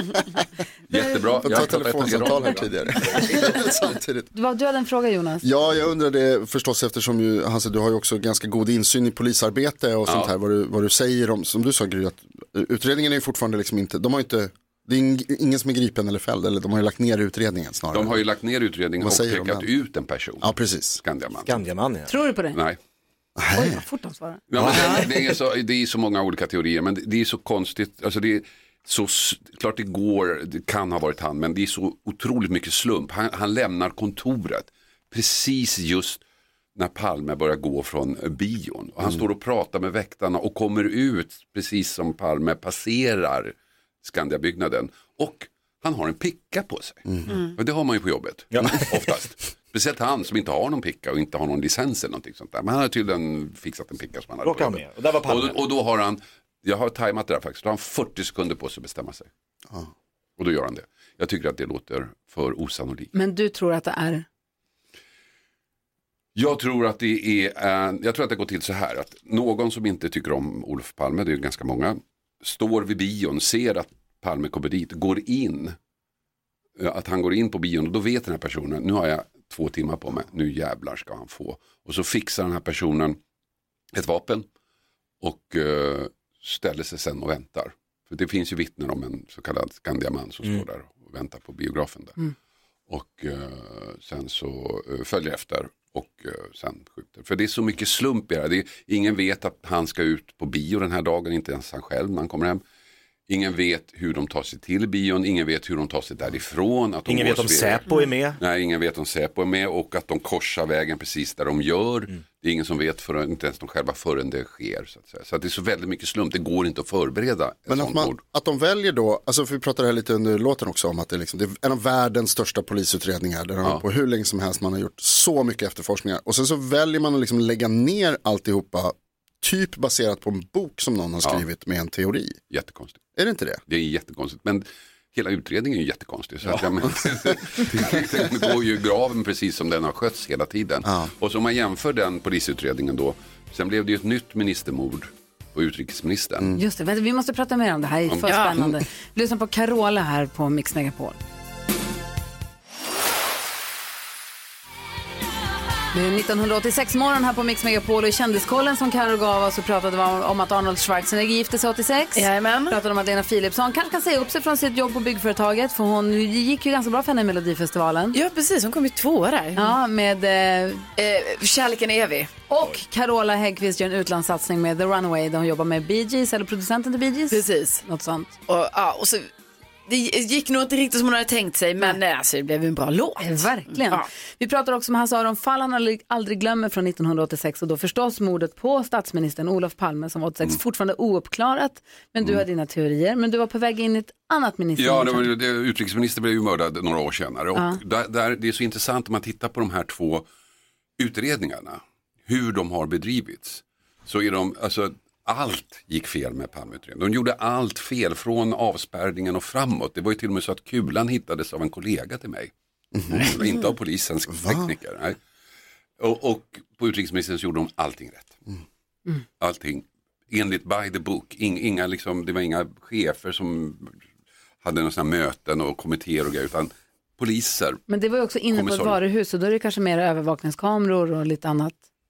Jättebra. Jag har telefonsamtal här tidigare. Samtidigt. Du, var- du hade en fråga Jonas. Ja, jag undrade förstås eftersom ju, Hasse, du har ju också ganska god insyn i polisarbete och sånt Ja. här, vad du, vad du säger om, som du sa Gry, att utredningen är fortfarande liksom inte, de har inte, det är ing- ingen som är gripen eller fälld, eller de har ju lagt ner utredningen snarare. De har ju lagt ner utredningen och pekat ut en person. Ja, precis. Skandiaman. Skandiaman ja. Tror du på det? Nej. Oj, vad fort de svarar. Ja, men det, det, är så, det är så många olika teorier, men det, det är så konstigt. Alltså det är så, klart det går, det kan ha varit han, men det är så otroligt mycket slump. Han, han lämnar kontoret precis just när Palme börjar gå från bion. Och han står och pratar med väktarna och kommer ut precis som Palme passerar Skandiabyggnaden. Och han har en picka på sig. Och det har man ju på jobbet, oftast. Speciellt han som inte har någon picka och inte har någon licens eller någonting sånt där. Men han har tydligen fixat en picka som han hade på jobbet. med. Och. Och, och då har han, jag har tajmat det där faktiskt, då har han 40 sekunder på sig att bestämma sig. Och då gör han det. Jag tycker att det låter för osannolikt. Men du tror att det är... Jag tror att det är, eh, jag tror att det går till så här att någon som inte tycker om Olof Palme, det är ju ganska många, står vid bion, ser att Palme kommer dit, går in, eh, att han går in på bion och då vet den här personen, nu har jag två timmar på mig, nu jävlar ska han få. Och så fixar den här personen ett vapen och eh, ställer sig sen och väntar. För det finns ju vittnen om en så kallad Skandiaman som står där och väntar på biografen där. Mm. Och eh, sen så eh, följer efter och sen skjuter. För det är så mycket slump i det här. Det är, ingen vet att han ska ut på bio den här dagen, inte ens han själv när han kommer hem. Ingen vet hur de tar sig till bion, ingen vet hur de tar sig därifrån. Att de Ingen vet om Säpo är med. Nej, ingen vet om Säpo är med och att de korsar vägen precis där de gör. Mm. Det är ingen som vet, förrän, inte ens de själva, förrän det sker. Så, att säga. så att det är så väldigt mycket slump, det går inte att förbereda Men att, man, att de väljer då, alltså för vi pratade här lite under låten också om att det är, liksom, det är en av världens största polisutredningar. Där de har på hur länge som helst man har gjort så mycket efterforskningar. Och sen så väljer man att liksom lägga ner alltihopa, typ baserat på en bok som någon har Ja. skrivit med en teori. Jättekonstigt. Är det inte det? Det är jättekonstigt. Men hela utredningen är ju jättekonstig. Så att, ja, men, den går ju i graven precis som den har skötts hela tiden. Och så om man jämför den polisutredningen då. Sen blev det ju ett nytt ministermord på utrikesministern. Just det, vi måste prata mer om det här, det är för Ja. spännande. Lyssna på Carola här på Mix Megapol. Är 1986 morgon här på Mix Megapol och i kändiskollen som Karo gav oss så pratade vi om, att Arnold Schwarzenegger gifte sig 86. Jajamän. Pratade om att Lena Philipsson kanske kan säga upp sig från sitt jobb på byggföretaget för hon det gick ju ganska bra för henne i Melodifestivalen. Ja, precis. Hon kom ju tvåa där. Ja, med... Eh, Kärleken är evig. Och Carola Häggkvist gör en utlandssatsning med The Runaway där hon jobbar med Bee Gees, eller producenten till Bee Gees. Precis. Något sånt. Och, ja, och så det gick nog inte riktigt som hon hade tänkt sig, men eh, alltså, det blev ju en bra låt. Verkligen. Ja. Vi pratar också om Hasse Aron fall han aldrig, aldrig glömmer från 1986 och då förstås mordet på statsministern Olof Palme som var 86, Mm. fortfarande ouppklarat. Men du har dina teorier, men du var på väg in i ett annat minister. Ja, det var, blev ju mördad några år senare. Och Ja. där, där, det är så intressant om man tittar på de här två utredningarna, hur de har bedrivits. Så är de, alltså allt gick fel med Palmeutredningen. De gjorde allt fel från avspärrningen och framåt. Det var ju till och med så att kulan hittades av en kollega till mig. Var inte av polisens tekniker. Nej. Och, och på utrikesministern så gjorde de allting rätt. Allting enligt by the book. In, inga, liksom, det var inga chefer som hade några möten och kommittéer och grejer. Utan poliser. Men det var ju också inne på ett varuhus och då är det kanske mer övervakningskameror och lite annat.